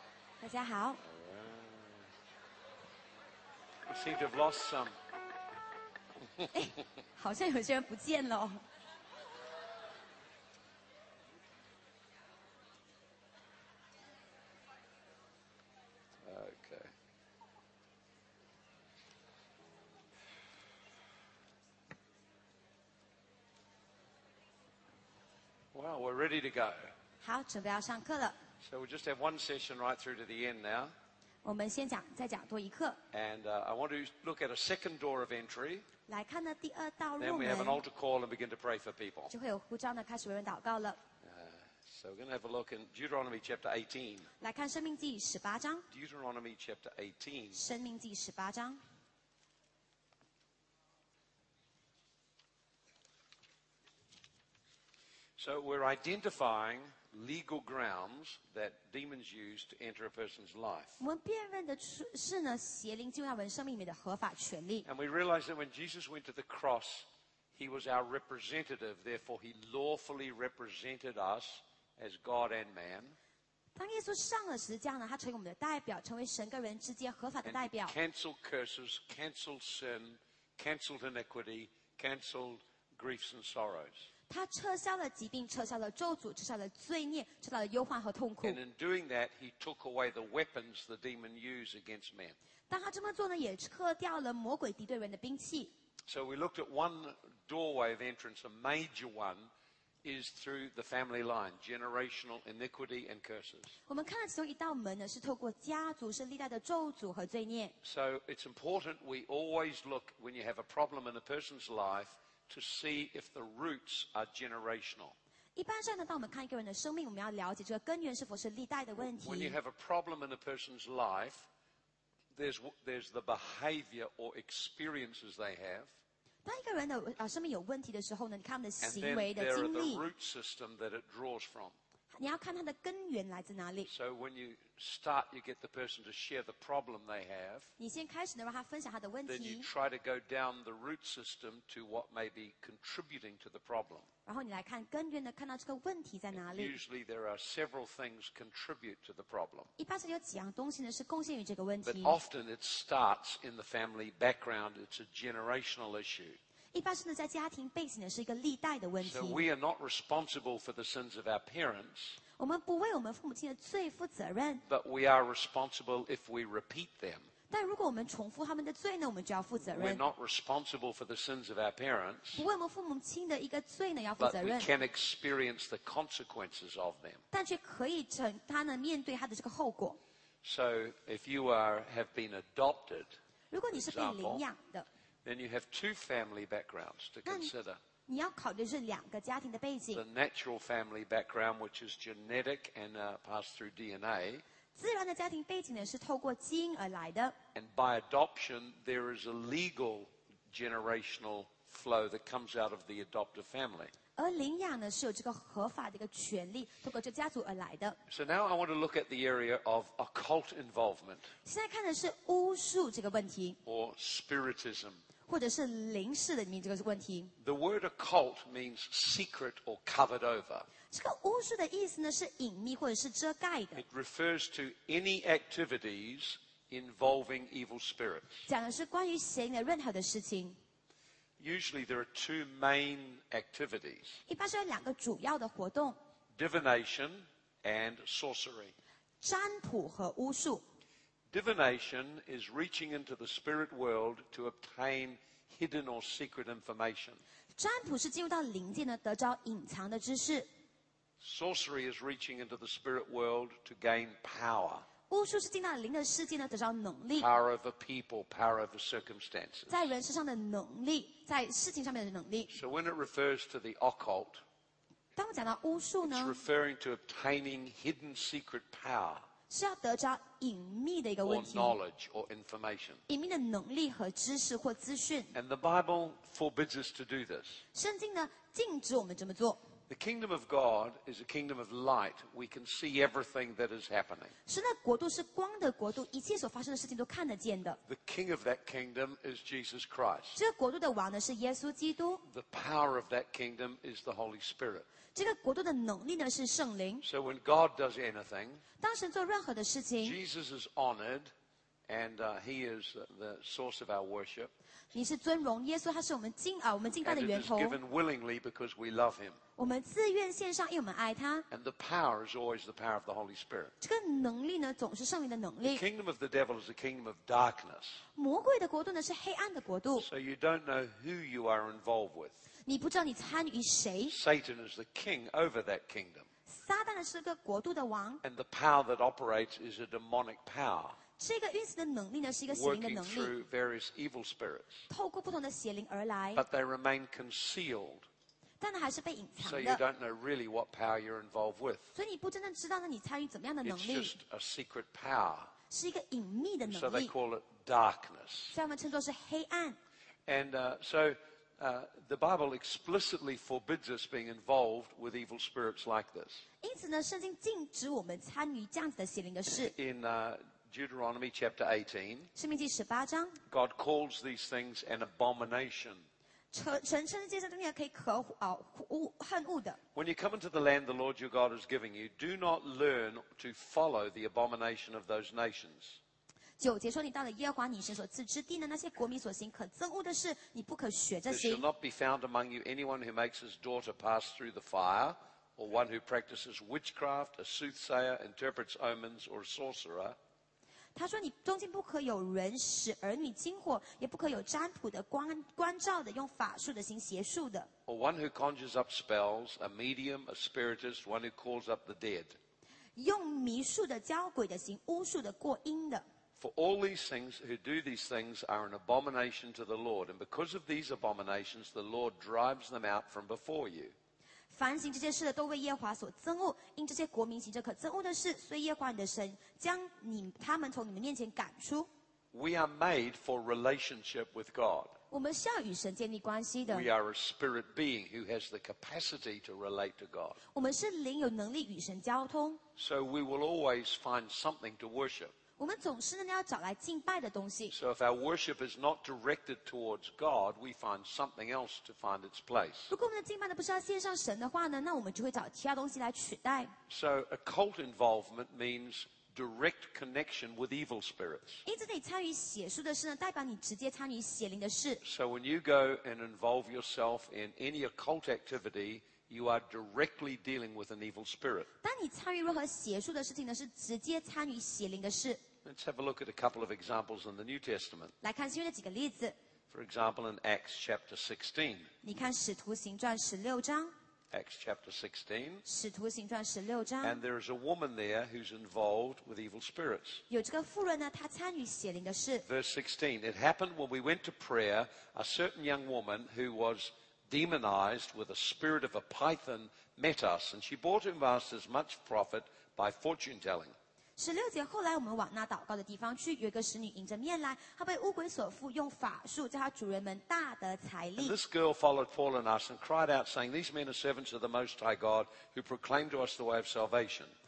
大家好。We seem to have lost some. 哎，好像有些人不见了。Okay. Wow, we're ready to go. 好，准备要上课了。so we'll just have one session right through to the end now. 我们先讲，再讲多一课。And uh, I want to look at a second door of entry. Then we have an altar call and begin to pray for people. 就会有呼召呢开始为人祷告了。So we're going to have a look in Deuteronomy chapter 18. 来看《申命记》十八章，《Deuteronomy chapter 18. So we're identifying legal grounds that demons use to enter a person's life. we realize that when Jesus went to the cross, he was our representative. Therefore, he lawfully represented us as God and man. 当耶稣上了十字架呢，他成为我们的代表，成为神跟人之间合法的代表。Cancel curses, cancel sin, cancelled iniquity, cancelled griefs and sorrows. 他撤销了疾病，撤销了咒诅，撤销了罪孽，撤销了忧患和痛苦。And in doing that, he took away the weapons the demon used against men. 当他这么做呢，也撤掉了魔鬼敌对人的兵器。So we looked at one doorway of entrance, a major one. is through the family line, generational iniquity and curses. So it's important we always look when you have a problem in a person's life to see if the roots are generational. 一般上呢，当我们看一个人的生命，我们要了解这个根源是否是历代的问题。When you have a problem in a person's life, there's there's the behavior or experiences they have. 当一个人的呃生命有问题的时候呢，你看他们的 And 行 then 为的 there are the root system that it draws from. 你要看它的根源来自哪里。So when you start, you get the person to share the problem they have. 你先开始呢，让他分享他的问 Then you try to go down the root system to what may be contributing to the problem. Usually, there are several things contribute to the problem. 一般是有几样东西呢是贡献于这个问 But it starts in the family background. It's a generational issue. 一般是呢在家庭背景呢是一个历代的问题 So。we are not responsible for the sins of our parents, 我们不为我们父母亲的罪负责任，but we are responsible if we repeat them. 但如果我们重复他们的罪呢，我们就要负责任 We're。not responsible for the sins of our parents, 不为我们父母亲的一个罪呢要负责任 but 责 we 任，can experience the consequences of them. 但却可以承他呢面对他的这个后果。So if you are, have been adopted, 如果你是被领养的，then you have two family backgrounds to consider. 你要考虑是两个家庭的背 The natural family background, which is genetic and uh, passed through DNA, 自然的家庭背景呢是透过基因而来的，and by adoption, there is a legal generational flow that comes out of the adoptive family. 而领养呢是有这个合法的一个权利，透过这家族而来的。So now I want to look at the area of occult involvement Or spiritism. 或者是灵视的，你这个问题。The word occult means secret or covered over. 这个巫术的意思呢是隐秘或者是遮盖的。It refers to any activities involving evil spirits. 讲的是关于邪灵的任何的事情。Usually there are two main activities. 一般是有两个主要的活动。Divination and sorcery. Divination is reaching into the spirit world to obtain hidden or secret information. 占卜是进入到灵界呢，得着隐藏的知识。Sorcery is reaching into the spirit world to gain power. 巫术是进到灵的世界呢，得着能力。Power over people, power over circumstances. So when it refers to the occult, it's referring to obtaining hidden secret power. 是要得着隐秘的一个问 or 问题，knowledge or information. 隐秘的能力和知识或资讯。And the Bible forbids us to do this. 圣经呢禁止我们这么做。The kingdom of God is a kingdom of light. We can see everything that is happening. 神的国度是光的国度，一切所发生的事情都看得见的。The king of that kingdom is Jesus Christ. 这个国度的王呢是耶稣基督，The power of that kingdom is the Holy Spirit. 这个国度的能力呢是圣灵。So when God does anything, 当神做任何的事情，Jesus is honored And uh, he is the source of our worship. 你是尊荣耶稣，他是我们敬啊我们敬拜 And willingly because we love him. And the power is always the power of the Holy Spirit. The kingdom of the devil is the kingdom of darkness. So you don't know who you are involved with. Satan is the king over that kingdom. And the power that operates is a demonic power. 这个运行的能力呢，是一个邪灵的 working various evil spirits. 透过不同的邪灵而来，But they remain concealed so you don't know really what power you're involved with. It's a secret power. So they call it darkness. 所以我们称作是黑暗。And uh, so uh, the Bible explicitly forbids us being involved with evil spirits like this. 因此呢，圣经禁止我们参与这样子的邪灵的事。In uh, Deuteronomy chapter 18, God calls these things an abomination. When you come into the land the Lord your God is giving you, do not learn to follow the abomination of those nations. 九节说：“你到了耶和华你神所赐之地的那些国民所行可憎恶的事，你不可学着 There not be found among you anyone who makes his daughter pass through the fire, or one who practices witchcraft, a soothsayer, interprets omens, or a sorcerer, or one who conjures up spells, a medium, a spiritist, one who calls up the dead. 用迷术的、教鬼的、行巫术的、过阴的。For all these things, who do these things are an abomination to the Lord, and because of these abominations, the Lord drives them out from before you. 凡行这些事的，都为耶和华所憎恶。因这些国民行着可憎恶的事，所以耶和华你的神将你他们从你们面前赶出。We are made for relationship with God. We are a spirit being who has the capacity to relate to God. So we will always find something to worship. So, if our worship is not directed towards God, we find something else to find its place. So, occult involvement means direct connection with evil spirits. So, when you go and involve yourself in any occult activity you are directly dealing with an evil spirit. Let's have a look at a couple of examples in the New Testament. For example, in Acts chapter 16. Acts chapter 16. And there is a woman there who's involved with evil spirits. Verse 16. It happened when we went to prayer, a certain young woman who was demonized with a spirit of a python met us, and she brought him us as much profit by fortune telling. 十六节，后来我们往那祷告的地方去，有一个使女迎着面来，她被巫鬼所附，用法术叫她主人们大得财力。And girl followed Paul and us and cried out, saying, "These men are servants of the Most High God, who proclaim to us the way of salvation."